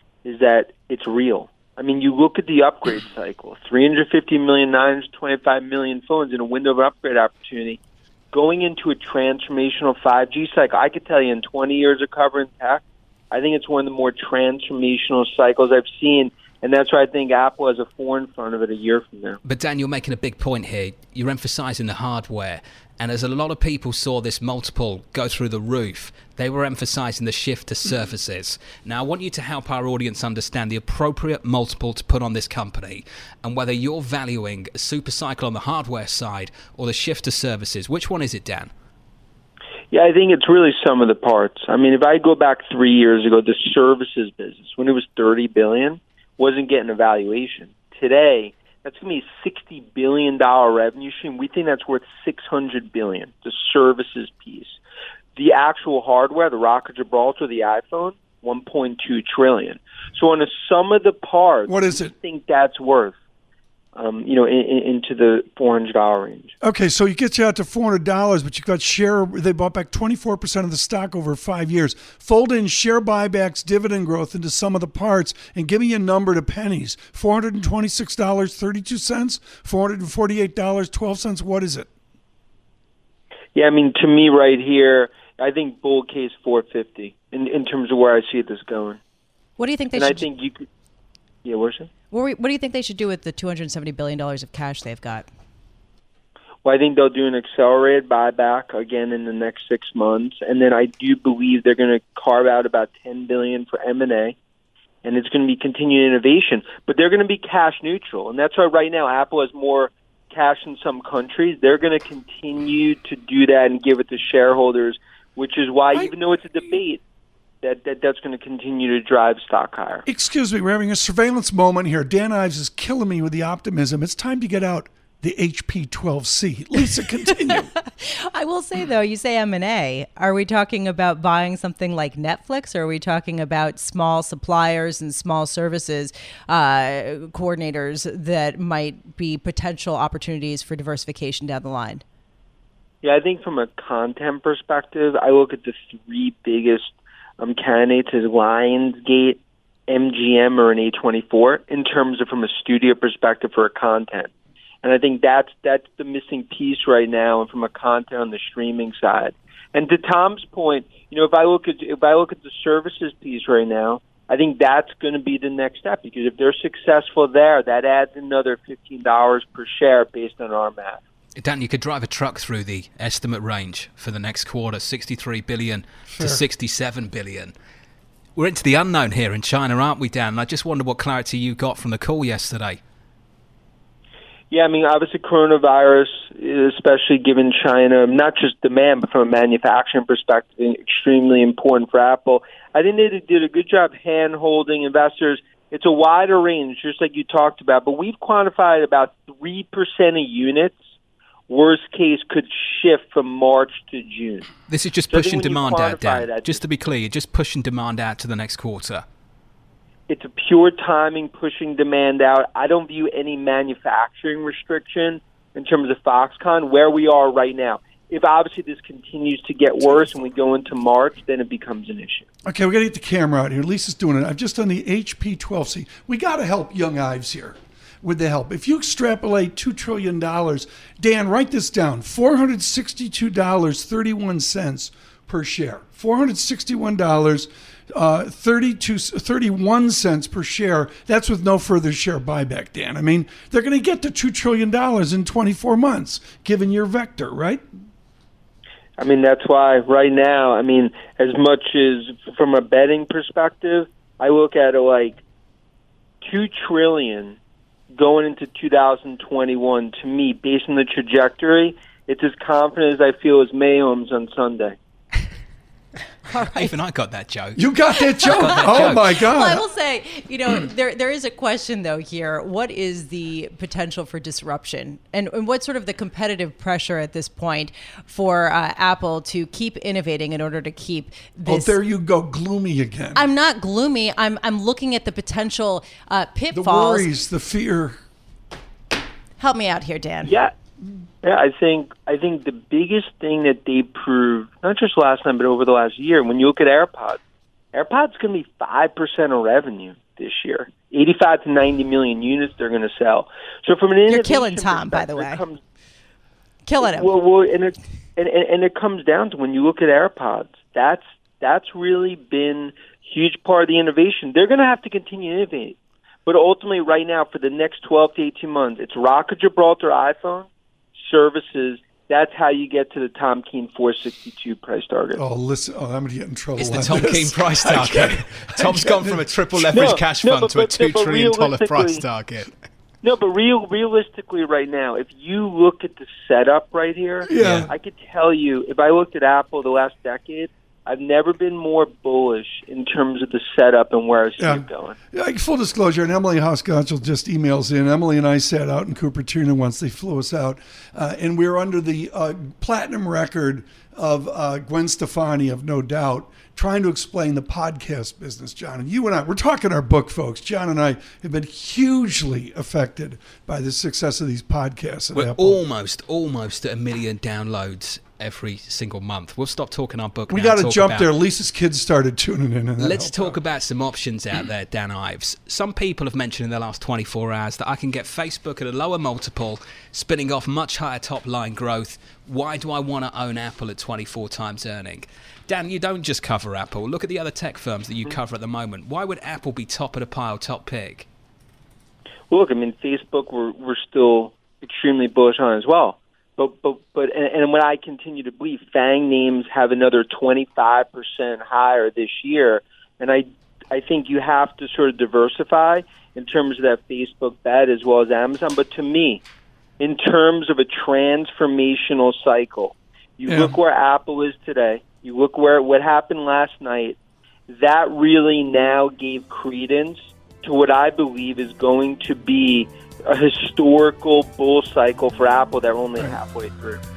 is that it's real. I mean, you look at the upgrade cycle: 350 million, 925 million phones in a window of upgrade opportunity. Going into a transformational 5G cycle, I could tell you in 20 years of covering tech, I think it's one of the more transformational cycles I've seen and that's why I think Apple has a four in front of it a year from now. But Dan, you're making a big point here. You're emphasizing the hardware. And as a lot of people saw this multiple go through the roof, they were emphasizing the shift to services. Now, I want you to help our audience understand the appropriate multiple to put on this company and whether you're valuing a super cycle on the hardware side or the shift to services. Which one is it, Dan? Yeah, I think it's really some of the parts. I mean, if I go back three years ago, the services business, when it was 30 billion, wasn't getting a valuation. Today, that's going to be a sixty billion dollar revenue stream. We think that's worth six hundred billion. The services piece, the actual hardware, the Rock of Gibraltar, the iPhone, 1.2 trillion. So on a sum of the parts, What is it? Think that's worth, um, you know, in, in, into the four hundred dollar range. Okay, so it gets you out to four hundred dollars, but you got share. They bought back twenty four percent of the stock over five years. Fold in share buybacks, dividend growth into some of the parts, and give me a number to pennies: four hundred and twenty six dollars thirty two cents, four hundred and forty eight dollars twelve cents. What is it? Yeah, I mean, to me, right here, I think bull case 450 in in terms of where I see this going, What do you think they and I think you could. Yeah, where's it? what, what do you think they should do with the 270 billion dollars of cash they've got? Well, I think they'll do an accelerated buyback again in the next six months, and then I do believe they're going to carve out about ten billion for M and A, and it's going to be continued innovation. But they're going to be cash neutral, and that's why right now Apple has more cash in some countries. They're going to continue to do that and give it to shareholders, which is why, I- even though it's a debate, that, that that's going to continue to drive stock higher. Excuse me, we're having a surveillance moment here. Dan Ives is killing me with the optimism. It's time to get out the HP 12C. Lisa, continue. I will say though, you say M and A. Are we talking about buying something like Netflix, or are we talking about small suppliers and small services uh, coordinators that might be potential opportunities for diversification down the line? Yeah, I think from a content perspective, I look at the three biggest um, candidates as Lionsgate, MGM, or an A24 in terms of from a studio perspective for a content. And I think that's that's the missing piece right now, and from a content on the streaming side. And to Tom's point, you know, if I look at if I look at the services piece right now, I think that's going to be the next step because if they're successful there, that adds another fifteen dollars per share based on our math. Dan, you could drive a truck through the estimate range for the next quarter, 63 billion to 67 billion. We're into the unknown here in China, aren't we, Dan? And I just wonder what clarity you got from the call yesterday. Yeah, I mean, obviously, coronavirus, especially given China, not just demand, but from a manufacturing perspective, extremely important for Apple. I think they did a good job hand holding investors. It's a wider range, just like you talked about, but we've quantified about 3% of units, worst case, could shift from March to June. This is just So pushing demand out, Dan. that- Just to be clear, you're just pushing demand out to the next quarter. it's a pure timing pushing demand out. I don't view any manufacturing restriction in terms of Foxconn where we are right now. If obviously this continues to get worse and we go into March, then it becomes an issue. Okay, we got to get the camera out here. Lisa's doing it. I've just done the HP 12C. We got to help young Ives here with the help. If you extrapolate $2 trillion, Dan, write this down $462.31 per share. $461. Uh, 32, 31 cents per share. That's with no further share buyback, Dan. I mean, they're going to get to $2 trillion in 24 months, given your vector, right? I mean, that's why right now, I mean, as much as from a betting perspective, I look at it like 2 trillion going into 2021 to me based on the trajectory, it's as confident as I feel as Mahomes on Sunday. Even I got that joke. You got that joke? that oh, joke. my God. Well, I will say, you know, there there is a question though here. What is the potential for disruption, and, and what's sort of the competitive pressure at this point for uh, Apple to keep innovating in order to keep oh, this? there you go, gloomy again. I'm not gloomy. I'm I'm looking at the potential uh, the pitfalls. worries, the fear. Help me out here, Dan. Yeah, yeah. I think I think the biggest thing that they proved, not just last time, but over the last year, when you look at AirPods, AirPods going to be five percent of revenue this year. Eighty-five to ninety million units they're going to sell. So from an You're killing Tom, by the way. comes- Killing him. well, well, and it and, and, and it comes down to when you look at AirPods, that's that's really been a huge part of the innovation. They're going to have to continue to innovate, but ultimately, right now, for the next twelve to eighteen months, it's Rock of Gibraltar iPhone services. That's how you get to the Tom Keene 462 price target. Oh, listen. Oh, I'm going to get in trouble. It's the Tom this. Keene price target. Tom's gone from a triple leverage No, cash no, fund but- to a but- two but trillion dollar price target. No, but real realistically, right now, if you look at the setup right here, Yeah. I could tell you if I looked at Apple the last decade, I've never been more bullish in terms of the setup and where I see Yeah. it going. Like full disclosure, and Emily Hoskonchel just emails in. Emily and I sat out in Cupertino once they flew us out, uh, and we were under the uh, platinum record of uh, Gwen Stefani of No Doubt, trying to explain the podcast business. John and you and I, we're talking our book, folks. John and I have been hugely affected by the success of these podcasts. At We're Apple. almost, almost at a million downloads every single month. We'll stop talking our book. we now got to jump about- there. Lisa's kids started tuning in. And Let's talk out. about some options out there, Dan Ives. Some people have mentioned in the last 24 hours that I can get Facebook at a lower multiple, spinning off much higher top line growth. Why do I want to own Apple at 24 times earning? Dan, you don't just cover Apple. Look at the other tech firms that you mm-hmm. cover at the moment. Why would Apple be top of the pile, top pick? Well, look, I mean, Facebook, we're we're still extremely bullish on as well. But but but and, and what I continue to believe, Fang names have another twenty five percent higher this year, and I I think you have to sort of diversify in terms of that Facebook bet as well as Amazon. But to me, in terms of a transformational cycle, you Yeah. look where Apple is today. You look where what happened last night. That really now gave credence to what I believe is going to be a historical bull cycle for Apple that we're only halfway through.